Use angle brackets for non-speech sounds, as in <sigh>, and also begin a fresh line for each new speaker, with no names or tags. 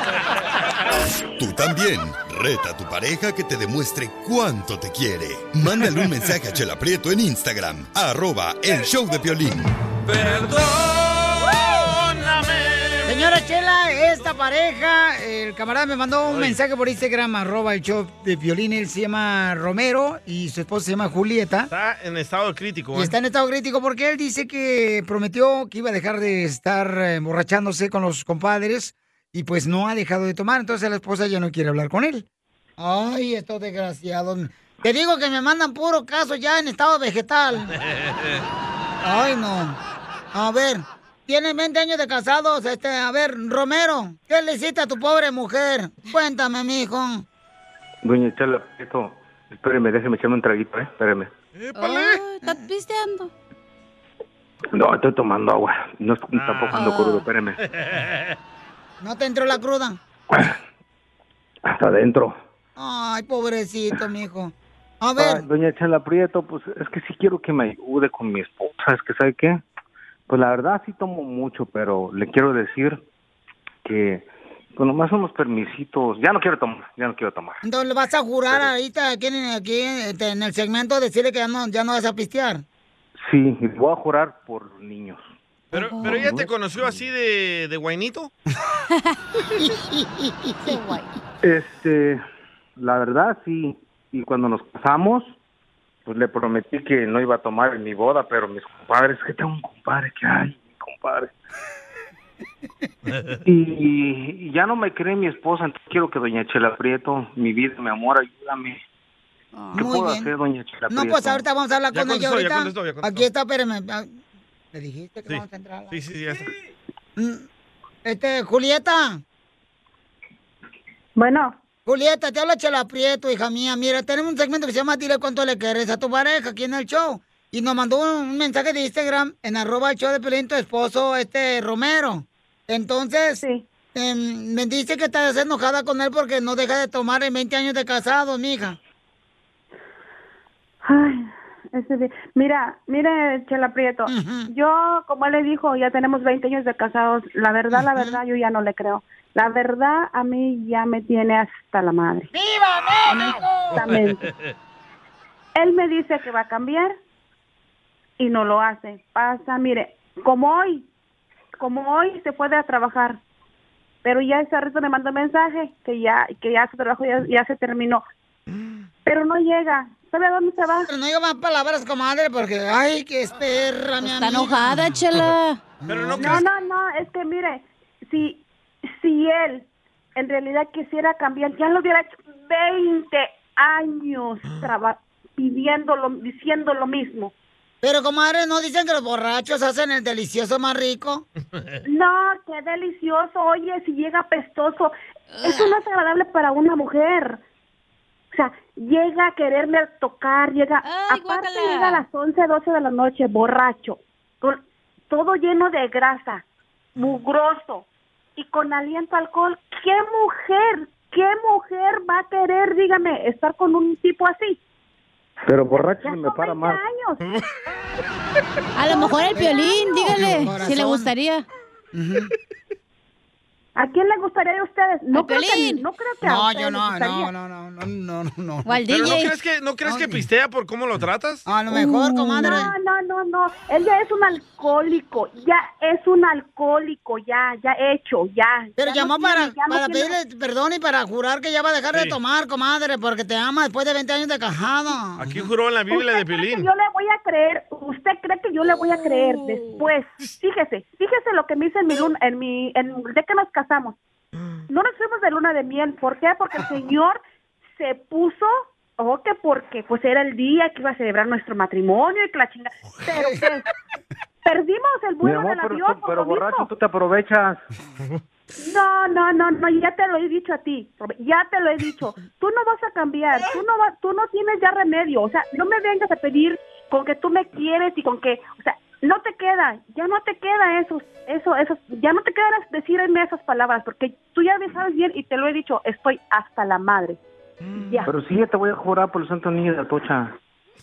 Tú también, reta a tu pareja que te demuestre cuánto te quiere. Mándale un mensaje a Chela Prieto en Instagram, arroba el show de violín.
Señora Chela, esta pareja, el camarada me mandó un mensaje por Instagram, arroba el show de violín, él se llama Romero y su esposa se llama Julieta.
Está en estado crítico.
Y
¿eh?
está en estado crítico porque él dice que prometió que iba a dejar de estar eh, emborrachándose con los compadres y pues no ha dejado de tomar, entonces la esposa ya no quiere hablar con él. Ay, estos desgraciados. Te digo que me mandan puro caso ya en estado vegetal. Ay, no. A ver, tienen 20 años de casados. Este, a ver, Romero, ¿qué le hiciste a tu pobre mujer? Cuéntame, mijo.
Doña Chela, esto, espéreme, déjeme echarme un traguito, ¿eh? Espéreme.
Ay, estás pisteando.
No, estoy tomando agua. No es- tampoco ando
Ah.
crudo, espéreme.
¿No te entró la cruda?
Hasta adentro.
Ay, pobrecito, mijo. A ver,
Ay, doña Chela Prieto, pues es que sí quiero que me ayude con mi esposa. Es que, ¿sabe qué? Pues la verdad sí tomo mucho, pero le quiero decir que, pues nomás somos permisitos. Ya no quiero tomar, ya no quiero tomar.
entonces le vas a jurar ahorita aquí, en- aquí este, en el segmento decirle que ya no, ya no vas a pistear.
Sí, y voy a jurar por los niños.
Pero, pero
Oh.
ella te conoció así de, de
<laughs>
guainito.
Este, la verdad sí. Y cuando nos casamos, pues le prometí que no iba a tomar en mi boda, pero mis compadres, que tengo un compadre que hay, mi compadre. Y, y ya no me cree mi esposa, entonces quiero que doña Chela Prieto, mi vida, mi amor, ayúdame.
Muy
¿Qué puedo
bien.
hacer, doña Chela
No,
Prieto?
pues ahorita vamos a hablar
Ya
con ella
contestó, ya
ahorita.
contestó, ya contestó.
Aquí está, espérame. Ah, ¿Le dijiste que
Sí.
vamos a entrar?
Sí, sí, sí, ya está.
Este, Julieta. Bueno. Julieta, te habla Chela Prieto, hija mía. Mira, tenemos un segmento que se llama Dile cuánto le quieres a tu pareja aquí en el show. Y nos mandó un un mensaje de Instagram en arroba el show de Pelín, tu esposo, este Romero. Entonces, em, me dice que estás enojada con él porque no deja de tomar en 20 años de casado, mija.
Ay, ese de- Mira, mire, Chela Prieto, yo, como él le dijo, ya tenemos 20 años de casados. La verdad, la verdad, yo ya no le creo. La verdad, a mí ya me tiene hasta la madre.
¡Viva
México! Él me dice que va a cambiar y no lo hace. Pasa, mire, como hoy, como hoy se puede a trabajar, pero ya ese rato me manda un mensaje que ya, que ya su trabajo ya, ya se terminó. Pero no llega. ¿Sabe a dónde se va?
Pero no digo más palabras, comadre, porque, ay, que es perra, mi
Está
amiga.
enojada, Chela.
Pero
no, no, no, es que mire, si, si él en realidad quisiera cambiar, ya lo hubiera hecho 20 años traba- pidiéndolo, diciendo lo mismo.
Pero, comadre, ¿no dicen que los borrachos hacen el delicioso más rico?
No, qué delicioso, oye, si llega apestoso, eso no es agradable para una mujer. O sea, llega a quererme tocar, llega, aparte
guácala.
llega a las 11, 12 de la noche, borracho, con todo lleno de grasa, mugroso y con aliento a alcohol. ¿Qué mujer, qué mujer va a querer, dígame, estar con un tipo así?
Pero borracho ni me para más.
Años.
<laughs>
Mm.
A lo mejor el piolín, dígale,
Corazón.
si le gustaría.
¿A quién le gustaría a ustedes? No creo que,
Piolín.
no creo que a
No,
ustedes
yo
les
no,
gustaría.
no, no, no, no, no, no, no.
¿Pero no crees que, no crees que pistea por cómo lo tratas?
A lo
Uh, No, no, no, no. Él ya es un alcohólico. Ya es un alcohólico. Ya, ya hecho, ya.
Pero
Ya
llamó
no
para,
tiene- ya no
para
tiene-
pedirle perdón y para jurar que ya va a dejar de tomar, comadre, porque te ama después de 20 años de cajado.
Aquí juró en la Biblia de
que
Pilín.
Yo le voy a creer. Usted cree que yo le voy a creer después. Fíjese, fíjese lo que me hizo en mi luna, en mi, en de que nos casamos. No nos fuimos de luna de miel. ¿Por qué? Porque el señor se puso, o que porque pues era el día que iba a celebrar nuestro matrimonio y que la chinga. Pero ¿qué? perdimos el
Mi
vuelo
amor,
del
pero,
avión.
tú-
por
pero
lo mismo.
borracho tú te aprovechas.
No, no, no, no, ya te lo he dicho a ti, Robert, ya te lo he dicho. Tú no vas a cambiar, tú no vas, tú no tienes ya remedio, o sea, no me vengas a pedir con que tú me quieres y con que, o sea, no te queda, ya no te queda eso, eso, eso, ya no te queda decirme esas palabras, porque tú ya me sabes bien y te lo he dicho, estoy hasta la madre. Ya.
Pero sí, ya te voy a jurar por el santo niño de Atocha.